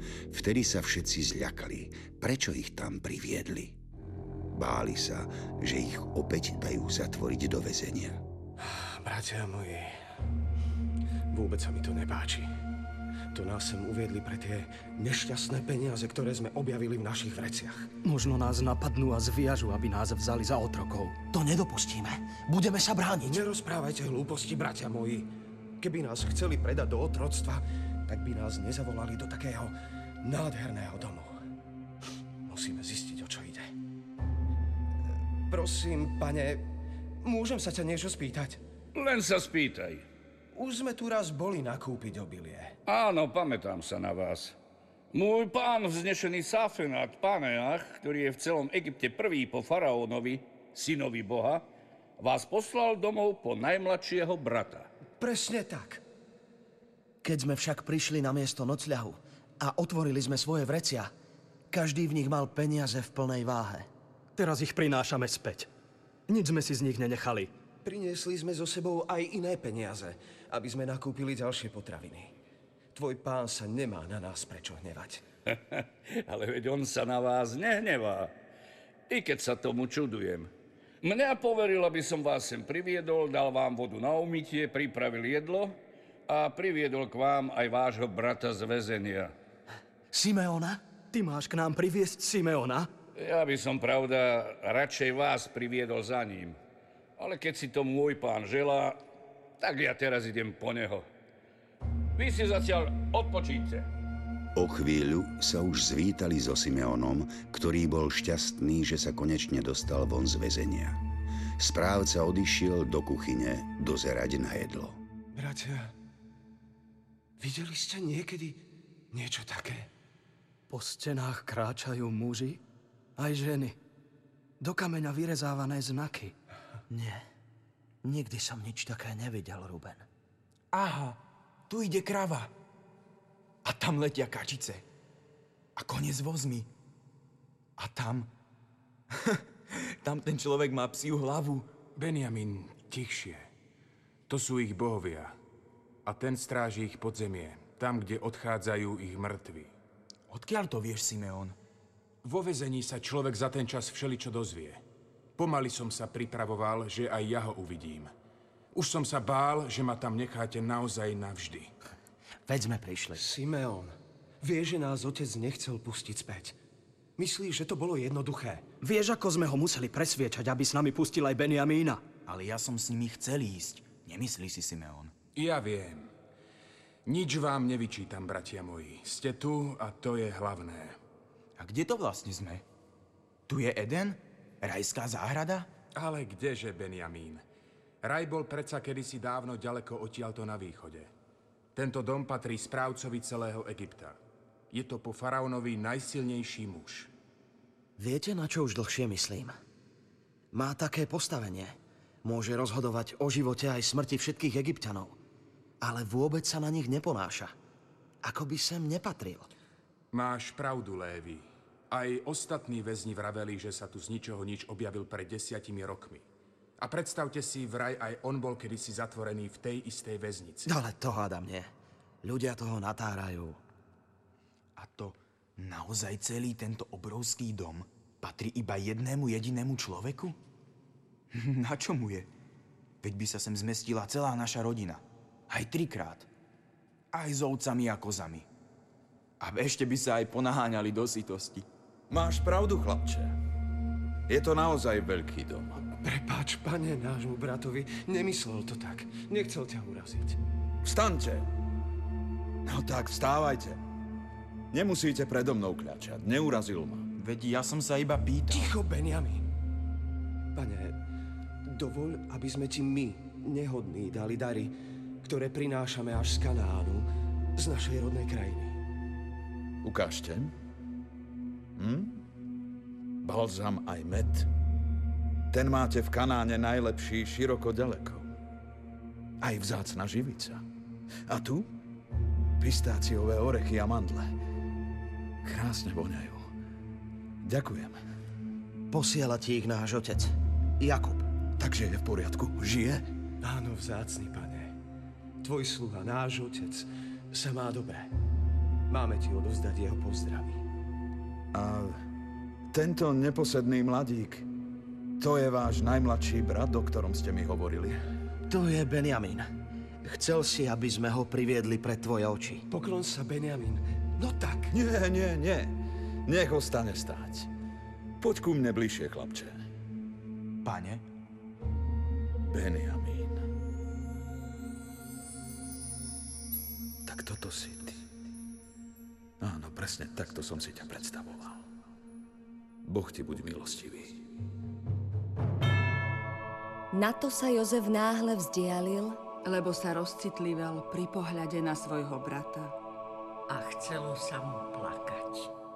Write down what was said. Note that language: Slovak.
Vtedy sa všetci zľakali, prečo ich tam priviedli. Báli sa, že ich opäť dajú zatvoriť do väzenia. Bratia moji, vôbec sa mi to nepáči. To nás sem uviedli pre tie nešťastné peniaze, ktoré sme objavili v našich vreciach. Možno nás napadnú a zviažu, aby nás vzali za otrokov. To nedopustíme. Budeme sa brániť. Nerozprávajte hlúposti, bratia moji. Keby nás chceli predať do otroctva, tak by nás nezavolali do takého nádherného domu. Musíme ide. Prosím, pane, môžem sa ťa niečo spýtať? Len sa spýtaj. Už sme tu raz boli nakúpiť obilie. Áno, pamätám sa na vás. Môj pán vznešený Safenát, Paneach, ktorý je v celom Egypte prvý po faraónovi, synovi Boha, vás poslal domov po najmladšieho brata. Presne tak. Keď sme však prišli na miesto nocľahu a otvorili sme svoje vrecia, každý v nich mal peniaze v plnej váhe. Teraz ich prinášame späť. Nič sme si z nich nenechali. Priniesli sme so sebou aj iné peniaze, aby sme nakúpili ďalšie potraviny. Tvoj pán sa nemá na nás prečo hnevať. Ale veď on sa na vás nehnevá. I keď sa tomu čudujem. Mňa poveril, aby som vás sem priviedol, dal vám vodu na umytie, pripravil jedlo a priviedol k vám aj vášho brata z väzenia. Simeona? Ty máš k nám priviesť Simeona? Ja by som, pravda, radšej vás priviedol za ním. Ale keď si to môj pán želá, tak ja teraz idem po neho. Vy si zatiaľ odpočíte. O chvíľu sa už zvítali so Simeonom, ktorý bol šťastný, že sa konečne dostal von z väzenia. Správca odišiel do kuchyne dozerať na jedlo. Bratia, videli ste niekedy niečo také? Po stenách kráčajú muži, aj ženy. Do kameňa vyrezávané znaky. Nie. Nikdy som nič také nevidel, Ruben. Aha, tu ide krava. A tam letia kačice. A kone s vozmi. A tam... tam ten človek má psiu hlavu. Benjamin, tichšie. To sú ich bohovia. A ten stráži ich podzemie, tam, kde odchádzajú ich mŕtvi. Odkiaľ to vieš, Simeon? Vo vezení sa človek za ten čas všeličo dozvie. Pomaly som sa pripravoval, že aj ja ho uvidím. Už som sa bál, že ma tam necháte naozaj navždy. Veď sme prišli. Simeon, vie, že nás otec nechcel pustiť späť. Myslíš, že to bolo jednoduché? Vieš, ako sme ho museli presviečať, aby s nami pustil aj Benjamína? Ale ja som s nimi chcel ísť. Nemyslí si, Simeon? Ja viem. Nič vám nevyčítam, bratia moji. Ste tu a to je hlavné. A kde to vlastne sme? Tu je Eden? Rajská záhrada? Ale kdeže, Benjamín? Raj bol predsa kedysi dávno ďaleko odtiaľto na východe. Tento dom patrí správcovi celého Egypta. Je to po faraónovi najsilnejší muž. Viete, na čo už dlhšie myslím? Má také postavenie. Môže rozhodovať o živote aj smrti všetkých egyptianov. Ale vôbec sa na nich neponáša. Ako by sem nepatril. Máš pravdu, Lévy. Aj ostatní väzni vraveli, že sa tu z ničoho nič objavil pred desiatimi rokmi. A predstavte si, vraj aj on bol kedysi zatvorený v tej istej väznici. Ale to hádam nie. Ľudia toho natárajú. A to naozaj celý tento obrovský dom patrí iba jednému jedinému človeku? Na čo mu je? Veď by sa sem zmestila celá naša rodina. Aj trikrát. Aj s ovcami a kozami. A ešte by sa aj ponaháňali do sytosti. Máš pravdu, chlapče. Je to naozaj veľký dom. Prepáč, pane, nášmu bratovi, nemyslel to tak. Nechcel ťa uraziť. Vstaňte! No tak, vstávajte. Nemusíte predo mnou kľačať. Neurazil ma. Veď ja som sa iba pýtal. Ticho, Benjamin. Pane, dovoľ, aby sme ti my, nehodní, dali dary, ktoré prinášame až z Kanánu, z našej rodnej krajiny. Ukážte. Hm? Balzam aj med. Ten máte v Kanáne najlepší široko ďaleko. Aj vzácna živica. A tu? Pistáciové orechy a mandle. Krásne voňajú. Ďakujem. Posiela ti ich náš otec, Jakub. Takže je v poriadku? Žije? Áno, vzácny pane. Tvoj sluha, náš otec, sa má dobre. Máme ti odovzdať jeho pozdravy. A tento neposedný mladík, to je váš najmladší brat, o ktorom ste mi hovorili? To je Benjamin. Chcel si, aby sme ho priviedli pred tvoje oči. Poklon sa, Benjamin. No tak. Nie, nie, nie. Nech ostane stáť. Poď ku mne bližšie, chlapče. Pane? Benjamín. Tak toto si ty. Áno, presne takto som si ťa predstavoval. Boh ti buď milostivý. Na to sa Jozef náhle vzdialil, lebo sa rozcitlivel pri pohľade na svojho brata. A chcelo sa mu plakať.